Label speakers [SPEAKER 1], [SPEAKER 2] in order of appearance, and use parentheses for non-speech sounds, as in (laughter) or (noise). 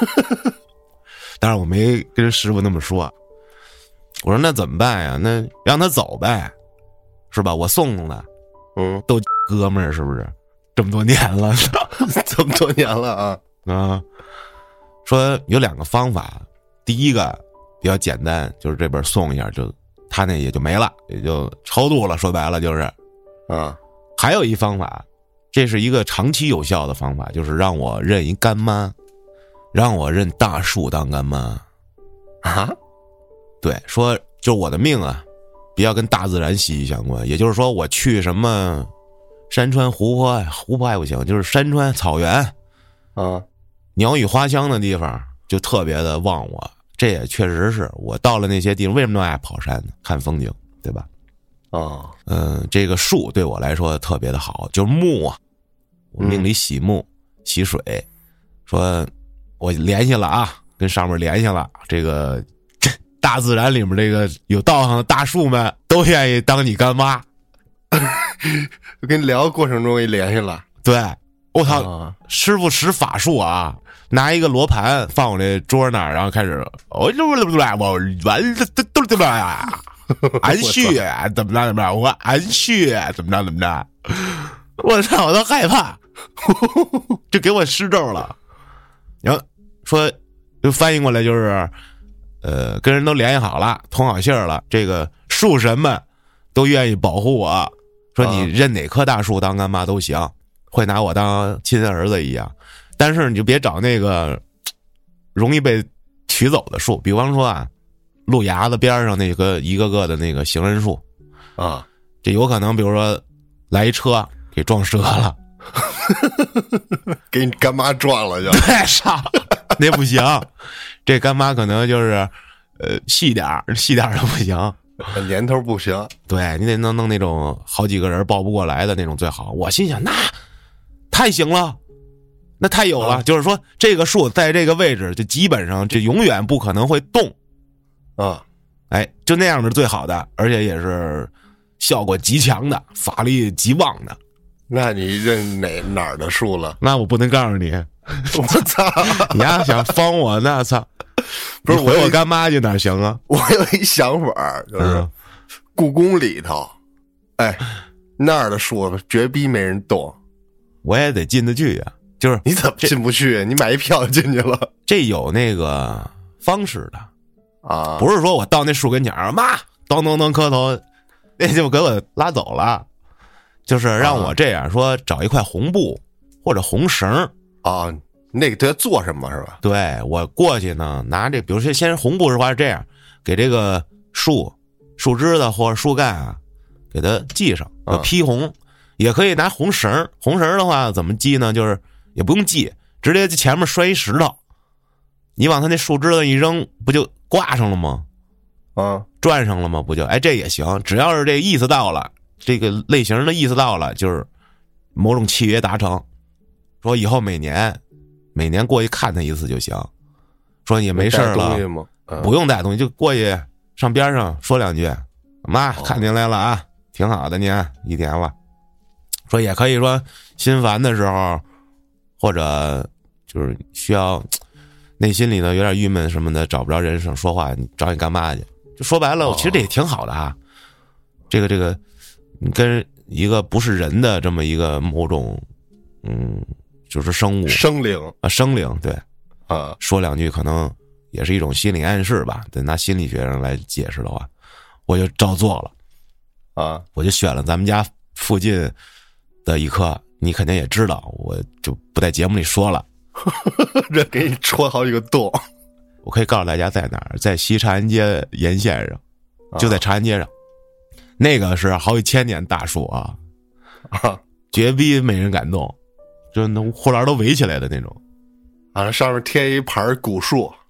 [SPEAKER 1] 当然我没跟师傅那么说，我说那怎么办呀？那让他走呗，是吧？我送送他，
[SPEAKER 2] 嗯，
[SPEAKER 1] 都 (laughs) 哥们儿是不是？这么多年了，
[SPEAKER 2] (laughs) 这么多年了啊，
[SPEAKER 1] 啊，说有两个方法，第一个比较简单，就是这边送一下，就他那也就没了，也就超度了。说白了就是，
[SPEAKER 2] 啊，
[SPEAKER 1] 还有一方法，这是一个长期有效的方法，就是让我认一干妈，让我认大树当干妈。
[SPEAKER 2] 啊，
[SPEAKER 1] 对，说就是我的命啊，比较跟大自然息息相关。也就是说，我去什么山川湖泊，湖泊还不行，就是山川草原，
[SPEAKER 2] 啊，
[SPEAKER 1] 鸟语花香的地方就特别的旺我。这也确实是我到了那些地方，为什么那么爱跑山呢？看风景，对吧？
[SPEAKER 2] 啊，
[SPEAKER 1] 嗯，这个树对我来说特别的好，就是木啊，我命里喜木、喜水。说，我联系了啊，跟上面联系了，这个这大自然里面这个有道行的大树们都愿意当你干妈。
[SPEAKER 2] 就跟聊的过程中也联系了，
[SPEAKER 1] 对，我操，
[SPEAKER 2] 啊，
[SPEAKER 1] 师傅使法术啊，拿一个罗盘放我这桌那儿，然后开始，我就不来，我完了，都都怎么呀？安旭怎么着怎么着？我安旭怎么着怎么着？我操，我都害怕，就给我施咒了。然后说，就翻译过来就是，呃，跟人都联系好了，通好信儿了，这个树神们都愿意保护我，说你
[SPEAKER 2] 啊
[SPEAKER 1] 认哪棵大树当干妈都行。会拿我当亲儿子一样。但是你就别找那个容易被取走的树，比方说啊，路牙子边上那个一个个的那个行人树，
[SPEAKER 2] 啊，
[SPEAKER 1] 这有可能，比如说来一车给撞折了，
[SPEAKER 2] 给你干妈撞了就，
[SPEAKER 1] (laughs) 太傻，那不行。这干妈可能就是，呃，细点儿，细点儿都不行。
[SPEAKER 2] (laughs) 年头不行，
[SPEAKER 1] 对你得弄弄那种好几个人抱不过来的那种最好。我心想，那太行了，那太有了。
[SPEAKER 2] 啊
[SPEAKER 1] 就是说，这个树在这个位置，就基本上就永远不可能会动。
[SPEAKER 2] 啊，
[SPEAKER 1] 哎，就那样是最好的，而且也是效果极强的，法力极旺的。
[SPEAKER 2] 那你认哪哪儿的树了？ (laughs)
[SPEAKER 1] 那我不能告诉你，
[SPEAKER 2] 我操！ (laughs)
[SPEAKER 1] 你要想帮我，那操，
[SPEAKER 2] 不是
[SPEAKER 1] 你回
[SPEAKER 2] 我有
[SPEAKER 1] 我
[SPEAKER 2] 一呃
[SPEAKER 1] 干妈去哪儿行啊？
[SPEAKER 2] 我有一想法儿，就是
[SPEAKER 1] 嗯
[SPEAKER 2] 故宫里头，哎，那儿的树绝逼没人动，
[SPEAKER 1] 我也得进得去呀、就是
[SPEAKER 2] 你怎么进不去？你买一票就进去了 (laughs)
[SPEAKER 1] 这有那个方式的，
[SPEAKER 2] 啊？
[SPEAKER 1] 不是说我到那树跟前儿，妈，咚咚咚磕头，那就给我拉走了。就是让我这样说，找一块红布或者红绳儿，
[SPEAKER 2] 啊，那个对它做什么是吧？
[SPEAKER 1] 对我过去呢，拿这，比如说先红布的话是这样，给这个树树枝子或者树干啊，给它系上，
[SPEAKER 2] 嗯
[SPEAKER 1] 呃披红，也可以拿红绳儿红绳儿的话怎么系呢？就是也不用系，直接就前面摔一石头，你往它那树枝子一扔，不就挂上了吗？
[SPEAKER 2] 啊，
[SPEAKER 1] 转上了吗？不就哎，这也行，只要是这意思到了，这个类型的意思到了，就是某种契约达成，说以后每年每年过去看他一次就行，说也没事儿
[SPEAKER 2] 带东
[SPEAKER 1] 了
[SPEAKER 2] 西，吗？嗯
[SPEAKER 1] 不用带东西，就过去上边上说两句，妈看您来了啊，挺好的您一年了，说也可以说心烦的时候，或者就是需要内心里头有点郁闷什么的，找不着人上说话，你找你干妈去。就说白了，
[SPEAKER 2] 哦
[SPEAKER 1] 其实这也挺好的啊。这个这个，你跟一个不是人的这么一个某种，嗯，就是生物
[SPEAKER 2] 生灵
[SPEAKER 1] 啊生灵，对，
[SPEAKER 2] 啊，
[SPEAKER 1] 说两句可能也是一种心理暗示吧。得拿心理学上来解释的话，我就照做了，
[SPEAKER 2] 啊， (laughs)
[SPEAKER 1] 我就选了咱们家附近的一棵。你肯定也知道，我就不在节目里说了。
[SPEAKER 2] 这给你戳好几个洞，
[SPEAKER 1] 我可以告诉大家在哪儿，在西长安街沿线上，
[SPEAKER 2] 啊
[SPEAKER 1] 就在长安街上，那个是好几千年大树啊，
[SPEAKER 2] 啊
[SPEAKER 1] 绝逼没人敢动，就那护栏都围起来的那种。
[SPEAKER 2] 啊，上面贴一盘古树，